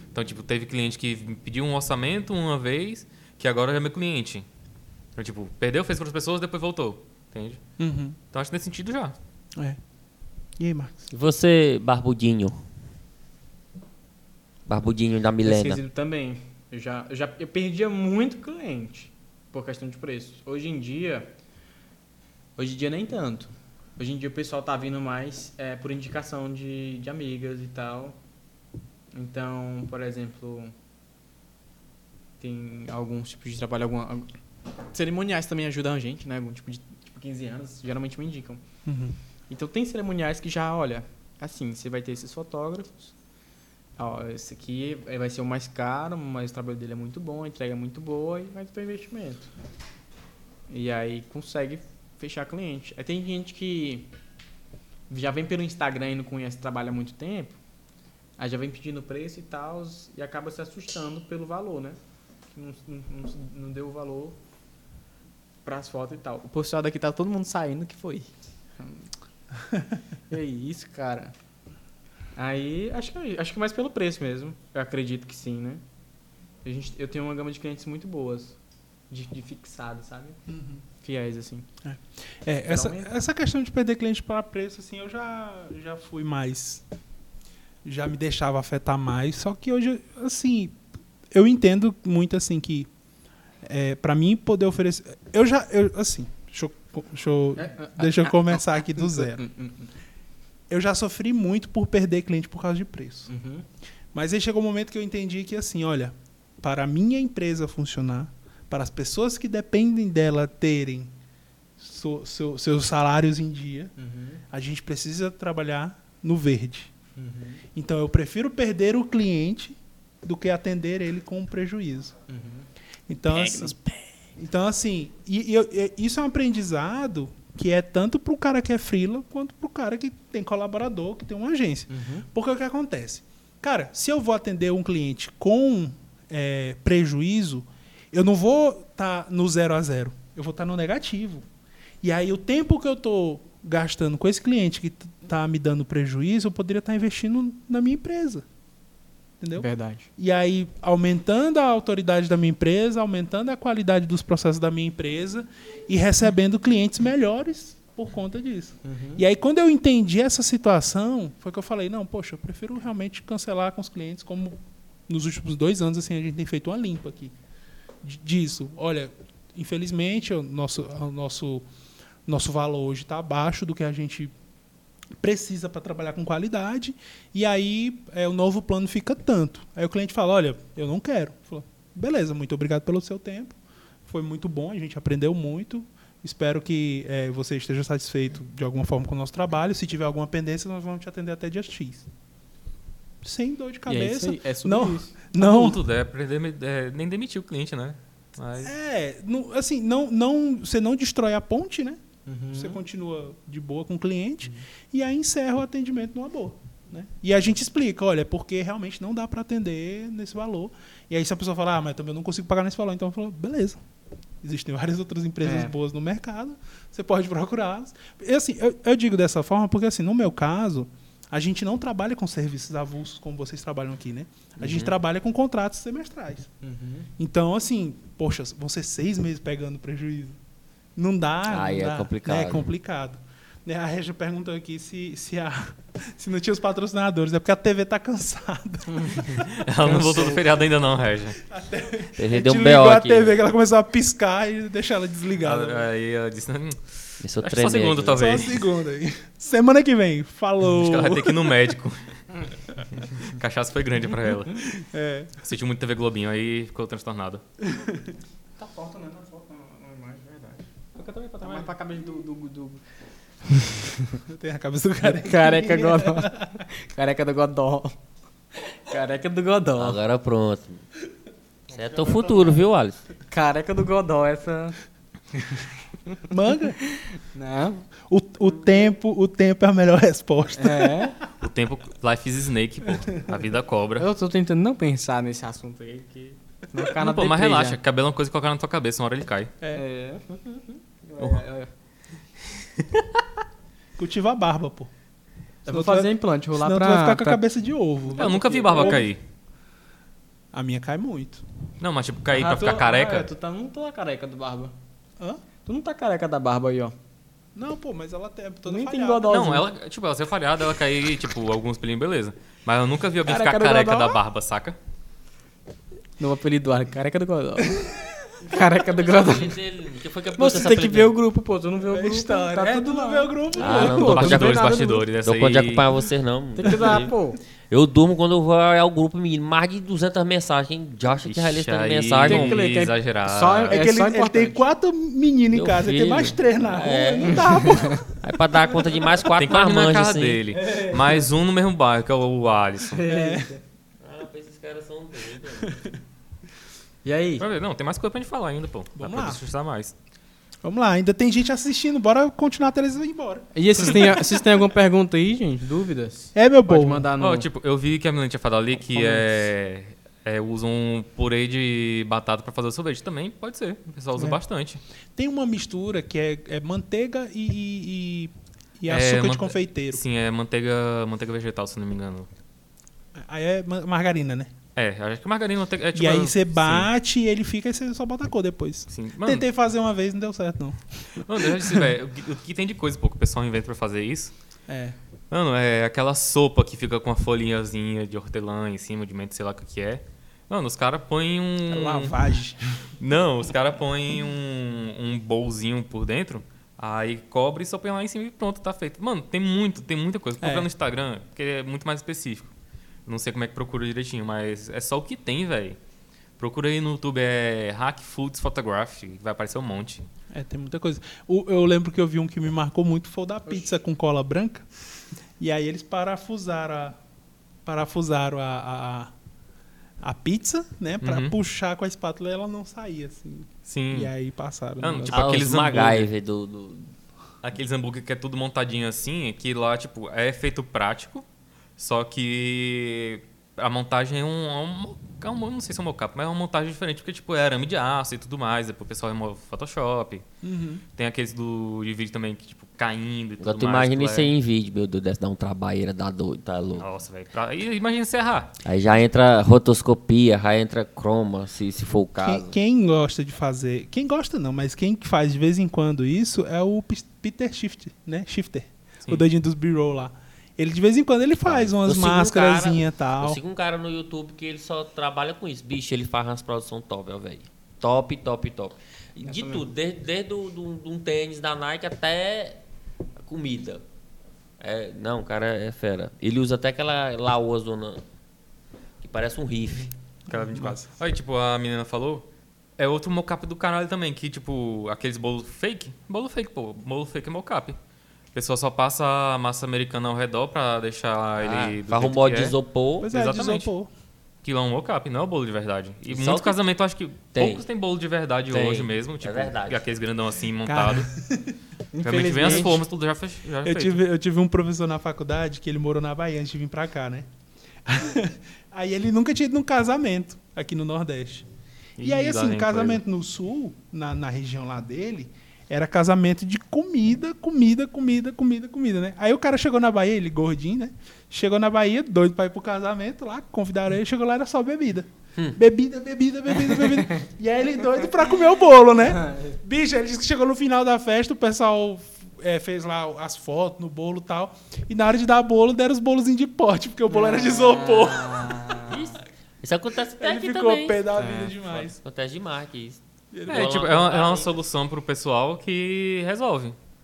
Então, tipo, teve cliente que me pediu um orçamento uma vez, que agora é meu cliente. Então, tipo, perdeu, fez para as pessoas, depois voltou. Entende? Uhum. Então, acho que nesse sentido já. É. E aí, Marcos? E você, Barbudinho? Barbudinho da Milena. quesito também. Eu já, eu já eu perdia muito cliente por questão de preço. Hoje em dia, hoje em dia nem tanto. Hoje em dia o pessoal tá vindo mais é, por indicação de, de amigas e tal. Então, por exemplo, tem alguns tipos de trabalho, alguma, algum- cerimoniais também ajudam a gente, né? Tipo de tipo 15 anos, geralmente me indicam. Uhum. Então tem cerimoniais que já, olha, assim, você vai ter esses fotógrafos. Ó, esse aqui é- vai ser o mais caro, mas o trabalho dele é muito bom, a entrega é muito boa e vai ter investimento. E aí consegue fechar cliente. Aí tem gente que já vem pelo Instagram e não conhece trabalho há muito tempo, aí já vem pedindo preço e tal, e acaba se assustando pelo valor, né? Que não, não, não- não deu o valor pras fotos e tal. O pessoal daqui tá todo mundo saindo, que foi? É isso, cara. Aí, acho que, acho que mais pelo preço mesmo. Eu acredito que sim, né? A gente, eu tenho uma gama de clientes muito boas. De, de fixado, sabe? Fiéis, assim. É, essa, Geralmente- essa questão de perder cliente para preço, assim, eu já, já fui mais. Já me deixava afetar mais. Só que hoje, assim, eu entendo muito, assim, que é, para mim poder oferecer. Eu já. Eu, assim, deixa eu, deixa, eu, deixa eu começar aqui do zero. Eu já sofri muito por perder cliente por causa de preço. Uhum. Mas aí chegou um momento que eu entendi que, assim, olha, para a minha empresa funcionar, para as pessoas que dependem dela terem so- seu- seus salários em dia, Uhum. a gente precisa trabalhar no verde. Uhum. Então eu prefiro perder o cliente do que atender ele com um prejuízo. Uhum. Então, assim, então, assim e, e e isso é um aprendizado que é tanto para o cara que é freela quanto para o cara que tem colaborador, que tem uma agência. Uhum. Porque o que acontece? Cara, se eu vou atender um cliente com é, prejuízo, eu não vou estar no zero a zero. Eu vou estar no negativo. E aí o tempo que eu estou gastando com esse cliente que está me dando prejuízo, eu poderia estar investindo na minha empresa. Entendeu? Verdade. E aí, aumentando a autoridade da minha empresa, aumentando a qualidade dos processos da minha empresa e recebendo clientes melhores por conta disso. Uhum. E aí, quando eu entendi essa situação, foi que eu falei, não, poxa, eu prefiro realmente cancelar com os clientes, como nos últimos dois anos, assim, a gente tem feito uma limpa aqui disso. Olha, infelizmente, o nosso, o nosso, nosso valor hoje está abaixo do que a gente precisa para trabalhar com qualidade, e aí é, o novo plano fica tanto. Aí o cliente fala, olha, eu não quero. Falou, beleza, muito obrigado pelo seu tempo, foi muito bom, a gente aprendeu muito, espero que é, você esteja satisfeito de alguma forma com o nosso trabalho, se tiver alguma pendência, nós vamos te atender até dia X. Sem dor de E é isso cabeça. aí, é sobre não, isso. não, Tudo, é, aprender, é, nem demitir o cliente, né? Mas É, não- assim, não, não, você não destrói a ponte, né? Uhum. Você continua de boa com o cliente e aí encerra o atendimento numa boa. Né? E a gente explica, olha, é porque realmente não dá para atender nesse valor. E aí se a pessoa falar, ah, mas também eu não consigo pagar nesse valor, então eu falo, beleza. Existem várias outras empresas É. boas no mercado, você pode procurá-las. E assim, eu, eu digo dessa forma porque assim, no meu caso, a gente não trabalha com serviços avulsos como vocês trabalham aqui, né? A gente Uhum. trabalha com contratos semestrais. Uhum. Então, assim, poxa, vão ser seis meses pegando prejuízo. Não dá. Aí não é dá. complicado. É complicado. Né, A Regia perguntou aqui se, se, a, se não tinha os patrocinadores. É porque a TV tá cansada. ela não voltou do feriado ainda não, Regia. Ele deu um Desligou B.O. a aqui. TV que ela começou a piscar e deixar ela desligada. Aí ela disse, hum, Começou a Acho só segundo, aqui. talvez. Só a segunda aí. Semana que vem. Falou. acho que ela vai ter que ir no médico. Cachaça foi grande pra ela. É. Assistiu muito TV Globinho, aí ficou transtornado. Tá foto, né? Tá foto na imagem, Eu também, Tá mais pra cabeça do, do, do... Tem a cabeça do cara. Careca Godó. Careca do Godó. Careca do Godó. Agora pronto. Isso é teu futuro, viu, Alisson? Careca do Godó, essa. Manga. Não. O, o, tempo, o tempo é a melhor resposta. É. O tempo, life is snake, pô. A vida cobra. Eu tô tentando não pensar nesse assunto aí, que. Não pô, mas relaxa, cabelo é uma coisa que colocar na tua cabeça, uma hora ele cai. É. Cultiva a barba, pô. Eu vou fazer vai- implante, vou lá Senão pra. tu vai ficar com a pra- cabeça de ovo. Eu nunca vi barba Ovo. cair. A minha cai muito. Não, mas tipo, cair Ah, pra tu- ficar ah, é, careca. tu tá, não tá careca do barba. Hã? Tu não tá careca da barba aí, ó. Não, pô, mas ela tem toda Nem tem falhada. godó. Não, ela, tipo, ela ser falhada, ela cair, tipo, alguns pelinhos, beleza. Mas eu nunca vi alguém Careca ficar careca da barba, saca? Novo apelido do ar, careca do Godó. careca do Godó. Que foi que eu Pô, pus Você tem que primeira? ver o grupo, pô. Tu não vê o É grupo. história. Tá é, tudo tu não lá. vê o grupo, Ah, não, pô. tô Tu Bastidores, bastidores. Essa Dou conta de aí... acompanhar vocês, não. Tem que dar, pô. Eu durmo quando eu vou ao grupo, menino. Mais de 200 mensagens. Já acha que já listando aí mensagem. Tem que ler, que é exagerado. só- É, É que ele, só ele importante. tem quatro meninos em Meu casa, ele tem filho. mais três na rua. É. Não dá, pô. Aí pra dar conta de mais quatro Tem quatro na marmanjos, casa assim. dele. Mais um no mesmo bairro, que é o Alisson. Ah, esses caras são doidos. E aí? Pra Não, tem mais coisa pra gente falar ainda, pô. Dá Vamos pra lá. discutir mais. Vamos lá, ainda tem gente assistindo. Bora continuar até eles irem embora. E vocês têm, vocês têm alguma pergunta aí, gente? Dúvidas? É, meu Pode povo. mandar no. Ó, tipo, eu vi que a menina tinha falado ali que é, é, usam um purê de batata pra fazer o sorvete. Também pode ser. O pessoal usa É. bastante. Tem uma mistura que é, é manteiga e, e, e- e É, açúcar de confeiteiro. Sim, é manteiga, manteiga vegetal, se não me engano. Aí é ma- margarina, né? É, acho que margarina. É, tipo, e aí sim, você bate e ele fica e você só bota a cor depois. Sim. Mano, Tentei fazer uma vez, não deu certo, não. mano, eu disse, velho, o que- tem de coisa, pô, que o pessoal inventa pra fazer isso? É. Mano, é aquela sopa que fica com a folhinhazinha de hortelã em cima, de mente, sei lá o que que é. Mano, os caras põem É um. lavagem. Não, os caras põem um, um bolzinho por dentro, aí cobre e só põe lá em cima e pronto, tá feito. Mano, tem muito, tem muita coisa. Procura É. no Instagram, porque é muito mais específico. Não sei como é que procura direitinho, mas é só o que tem, velho. Procura aí no YouTube, é Hack Foods Photography, que vai aparecer um monte. É, tem muita coisa. O- eu lembro que eu vi um que me marcou muito, foi o da pizza com cola branca. E aí eles parafusaram a, parafusaram a, a, a- pizza, né? Pra Uhum. puxar com a espátula e ela não saía, assim. Sim. E aí passaram. Ah, né? tipo, ah, aqueles MacGyver do, do... Aqueles hambúrguer que é tudo montadinho assim, que lá, tipo, é feito prático, só que a montagem é um, é um, é um- não sei se é um mocap, mas é uma montagem diferente, porque, tipo, é arame de aço e tudo mais, depois o pessoal remove o Photoshop. Uhum. Tem aqueles do, de vídeo também, que, tipo, caindo e tudo Agora tu mais. imagina tipo, isso é- aí em vídeo, meu Deus, deve dar um trabalheira, dá doido, tá louco. Nossa, velho. pra- e Imagina se errar. Aí já entra rotoscopia, já entra croma, se, se for o caso. Quem, quem gosta de fazer. Quem gosta não, mas quem faz de vez em quando isso é o Peter Shift, né? Shifter. Sim. O doidinho dos B-roll lá. Ele de vez em quando ele faz umas Eu sigo um máscarazinhas e Eu tal. sigo um cara no YouTube que ele só trabalha com isso. Bicho, ele faz umas produções top, ó, velho. Top, top, top. De tudo, desde, desde o- do, do- um tênis da Nike até comida. É, não, o cara é fera. Ele usa até aquela laoa zona que parece um riff. Aquela 24. Aí, tipo, a menina falou, é outro mocap do canal também, que, tipo, aqueles bolos fake, bolo fake, pô, bolo fake é mocap. A pessoa só passa a massa americana ao redor pra deixar Ah, ele faz um mod que de é. isopor. Pois é, Exatamente. isopor. Aquilo é um mocap, não é o bolo de verdade. E Só muitos que- casamentos, acho que Tem. poucos têm bolo de verdade Tem, hoje mesmo. é Tipo, verdade. aqueles grandão assim, montado. Realmente vem as formas, tudo já, fech, já Eu feito. tive, eu tive um professor na faculdade que ele morou na Bahia antes de vir pra cá, né? aí ele nunca tinha ido num casamento aqui no Nordeste. E Ih, aí, assim, casamento no Sul, na, na região lá dele, era casamento de comida, comida, comida, comida, comida, né? Aí o cara chegou na Bahia, ele gordinho, né? Chegou na Bahia, doido pra ir pro casamento lá, convidaram ele, chegou lá, era só bebida. Bebida, bebida, bebida, bebida. e aí ele doido pra comer o bolo, né? Bicho, ele disse que chegou no final da festa, o pessoal é, fez lá as fotos no bolo e tal. E na hora de dar bolo, deram os bolozinhos de pote, porque o bolo era de isopor. Isso, isso acontece até Ele aqui ficou também. pé da vida demais. Acontece demais aqui. Isso. É, tipo, é, uma, é uma solução pro pessoal que resolve.